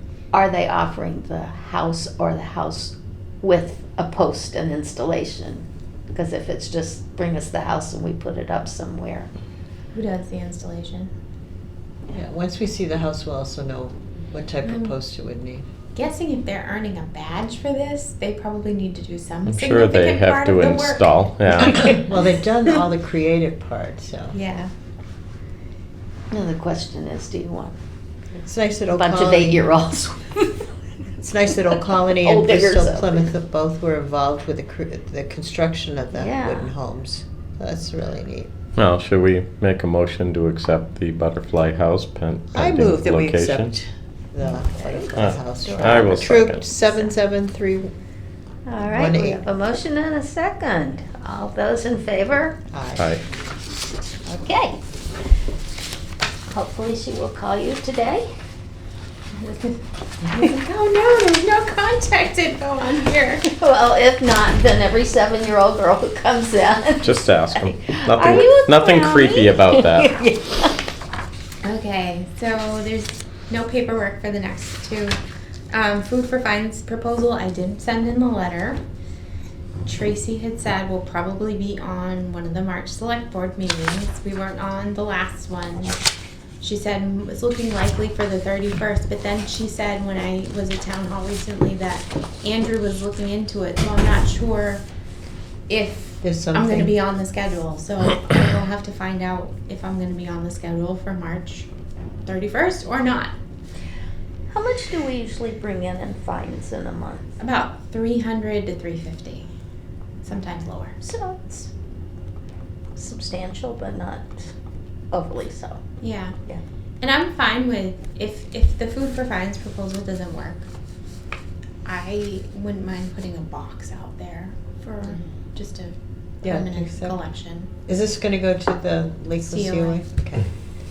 are they offering the house or the house with a post and installation? Because if it's just bring us the house and we put it up somewhere, Who does the installation? Yeah, once we see the house, we'll also know what type of Mm. post it would need. Guessing if they're earning a badge for this, they probably need to do some I'm sure significant they have part of to the install. work. Yeah. Well, they've done all the creative part, so. Yeah. then the question is, do you want It's nice a that Old bunch of Colony- eight-year-olds? It's nice that Old Colony and Old diggers Bristol up. Plymouth both were involved with the, cr- the construction of the Yeah. wooden homes. That's really neat. Well, should we make a motion to accept the butterfly house pen? I pending move that we location? accept the butterfly Uh, house. I will Troop second. seven seven three. All right, we One have a motion and a second. All those in favor? Aye. Okay. Hopefully she will call you today. I was like, oh no, there's no contact info on here. Well, if not, then every seven-year-old girl who comes in. Just ask 'em. Nothing- Are you a nothing clowny?" creepy about that. Okay, so there's no paperwork for the next two. Um, food for fines proposal, I did send in the letter. Tracy had said will probably be on one of the March select board meetings. We weren't on the last one. She said mm, it's looking likely for the thirty-first, but then she said when I was at town hall recently that Andrew was looking into it, so I'm not sure if There's I'm gonna something. be on the schedule, so I'll have to find out if I'm gonna be on the schedule for March thirty-first or not. How much do we usually bring in in fines in a month? About three hundred to three fifty, sometimes lower. So it's substantial, but not overly so. Yeah. Yeah. And I'm fine with if if the food for fines proposal doesn't work, I wouldn't mind putting a box out there for just a Yeah, I permanent think so. collection. Is this going to go to the Lake COA. Sealy? Okay.